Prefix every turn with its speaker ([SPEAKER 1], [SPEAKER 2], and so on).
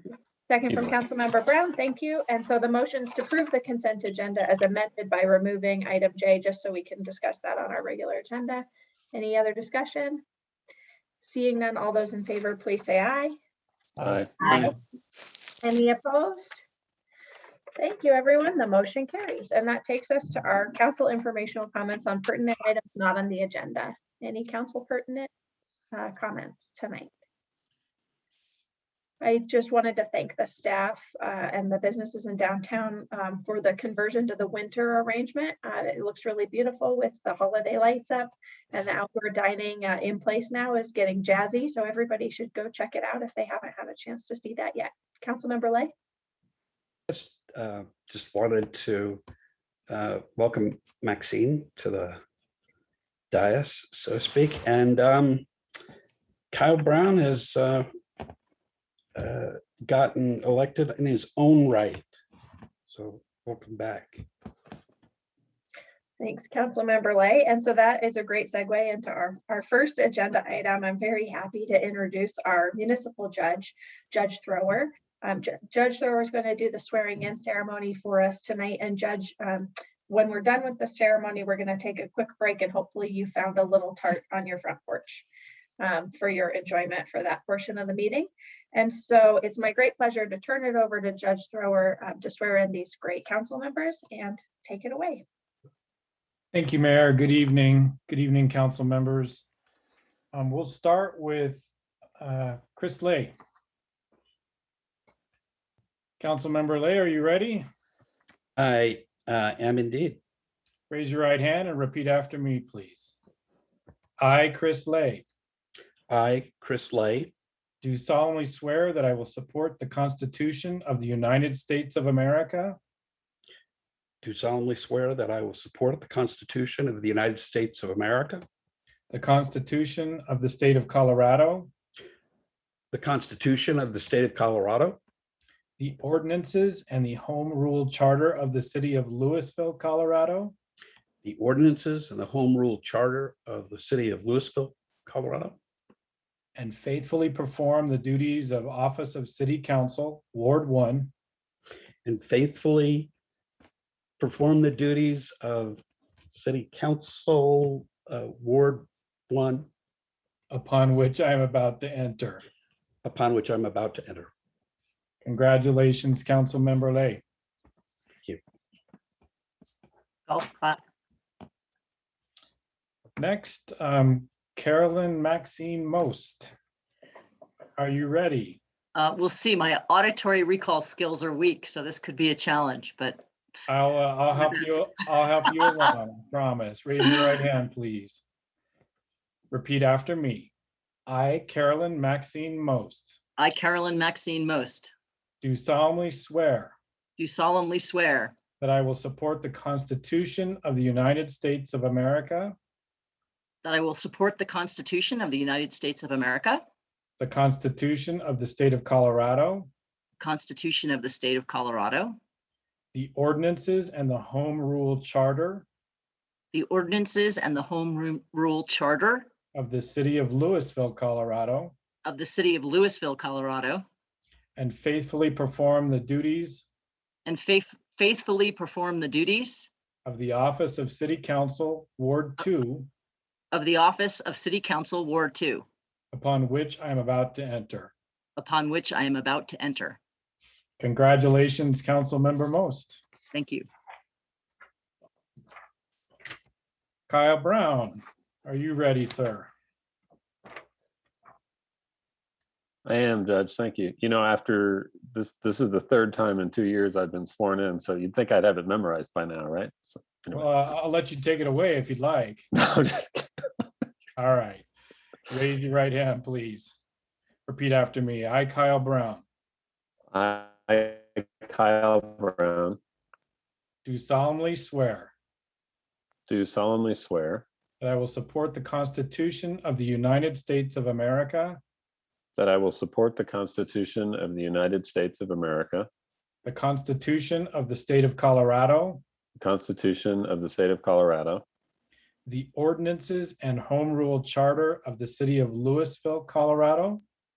[SPEAKER 1] Second
[SPEAKER 2] Keep
[SPEAKER 1] from
[SPEAKER 2] going.
[SPEAKER 1] Councilmember Brown, thank you. And so the motion's to approve the consent agenda as amended by removing item J, just so we can discuss that on our regular agenda. Any other discussion? Seeing none, all those in favor, please say aye.
[SPEAKER 2] Aye.
[SPEAKER 3] Aye.
[SPEAKER 1] Any opposed? Thank you, everyone. The motion carries. And that takes us to our council informational comments on pertinent items not on the agenda. Any council pertinent uh, comments tonight? I just wanted to thank the staff uh, and the businesses in downtown um, for the conversion to the winter arrangement. Uh, It looks really beautiful with the holiday lights up and the outdoor dining uh, in place now is getting jazzy. So everybody should go check it out if they haven't had a chance to see that yet. Councilmember Lay?
[SPEAKER 4] Just, uh, just wanted to, uh, welcome Maxine to the dais, so to speak, and, um, Kyle Brown has, uh, uh, gotten elected in his own right. So welcome back.
[SPEAKER 1] Thanks, Councilmember Lay. And so that is a great segue into our, our first agenda item. I'm very happy to introduce our municipal judge, Judge Thrower. Um, Ju- Judge Thrower is going to do the swearing in ceremony for us tonight and Judge, um, when we're done with the ceremony, we're going to take a quick break and hopefully you found a little tart on your front porch um, for your enjoyment for that portion of the meeting. And so it's my great pleasure to turn it over to Judge Thrower um, to swear in these great council members and take it away.
[SPEAKER 5] Thank you, Mayor. Good evening. Good evening, council members. Um, We'll start with uh, Chris Lay. Councilmember Lay, are you ready?
[SPEAKER 4] I, uh, am indeed.
[SPEAKER 5] Raise your right hand and repeat after me, please. I, Chris Lay,
[SPEAKER 4] I, Chris Lay,
[SPEAKER 5] do solemnly swear that I will support the Constitution of the United States of America
[SPEAKER 4] do solemnly swear that I will support the Constitution of the United States of America,
[SPEAKER 5] the Constitution of the State of Colorado,
[SPEAKER 4] the Constitution of the State of Colorado,
[SPEAKER 5] the ordinances and the Home Rule Charter of the City of Louisville, Colorado,
[SPEAKER 4] the ordinances and the home rule charter of the city of Louisville, Colorado,
[SPEAKER 5] and faithfully perform the duties of Office of City Council, Ward One,
[SPEAKER 4] and faithfully perform the duties of city council, uh, Ward One,
[SPEAKER 5] upon which I am about to enter.
[SPEAKER 4] upon which I'm about to enter.
[SPEAKER 5] Congratulations, Councilmember Lay.
[SPEAKER 3] golf clap.
[SPEAKER 5] Next, um, Carolyn Maxine Most. Are you ready?
[SPEAKER 3] Uh, we'll see. My auditory recall skills are weak, so this could be a challenge, but
[SPEAKER 5] I'll, uh, I'll help you, I'll help you along, I promise. Raise your right hand, please. Repeat after me. I, Carolyn Maxine Most,
[SPEAKER 3] I, Carolyn Maxine Most,
[SPEAKER 5] do solemnly swear
[SPEAKER 3] do solemnly swear
[SPEAKER 5] That I will support the Constitution of the United States of America,
[SPEAKER 3] that I will support the Constitution of the United States of America,
[SPEAKER 5] the Constitution of the State of Colorado,
[SPEAKER 3] Constitution of the State of Colorado,
[SPEAKER 5] the ordinances and the Home Rule Charter
[SPEAKER 3] the ordinances and the Home Ru- Rule Charter
[SPEAKER 5] of the City of Louisville, Colorado,
[SPEAKER 3] of the City of Louisville, Colorado,
[SPEAKER 5] and faithfully perform the duties
[SPEAKER 3] and faith- faithfully perform the duties
[SPEAKER 5] of the Office of City Council, Ward Two,
[SPEAKER 3] of the office of City Council Ward Two,
[SPEAKER 5] upon which I am about to enter.
[SPEAKER 3] upon which I am about to enter.
[SPEAKER 5] Congratulations, Councilmember Most.
[SPEAKER 3] Thank you.
[SPEAKER 5] Kyle Brown, are you ready, sir?
[SPEAKER 2] I am, Judge. Thank you. You know, after this, this is the third time in two years I've been sworn in, so you'd think I'd have it memorized by now, right? So,
[SPEAKER 5] Well, I- I'll let you take it away if you'd like.
[SPEAKER 2] no, I'm just kidding.
[SPEAKER 5] All right. Raise your right hand, please. Repeat after me. I, Kyle Brown,
[SPEAKER 2] I, Kyle Brown,
[SPEAKER 5] do solemnly swear
[SPEAKER 2] do solemnly swear
[SPEAKER 5] that I will support the Constitution of the United States of America,
[SPEAKER 2] that I will support the Constitution of the United States of America,
[SPEAKER 5] the Constitution of the State of Colorado,
[SPEAKER 2] the Constitution of the State of Colorado,
[SPEAKER 5] the ordinances and home rule charter of the City of Louisville, Colorado,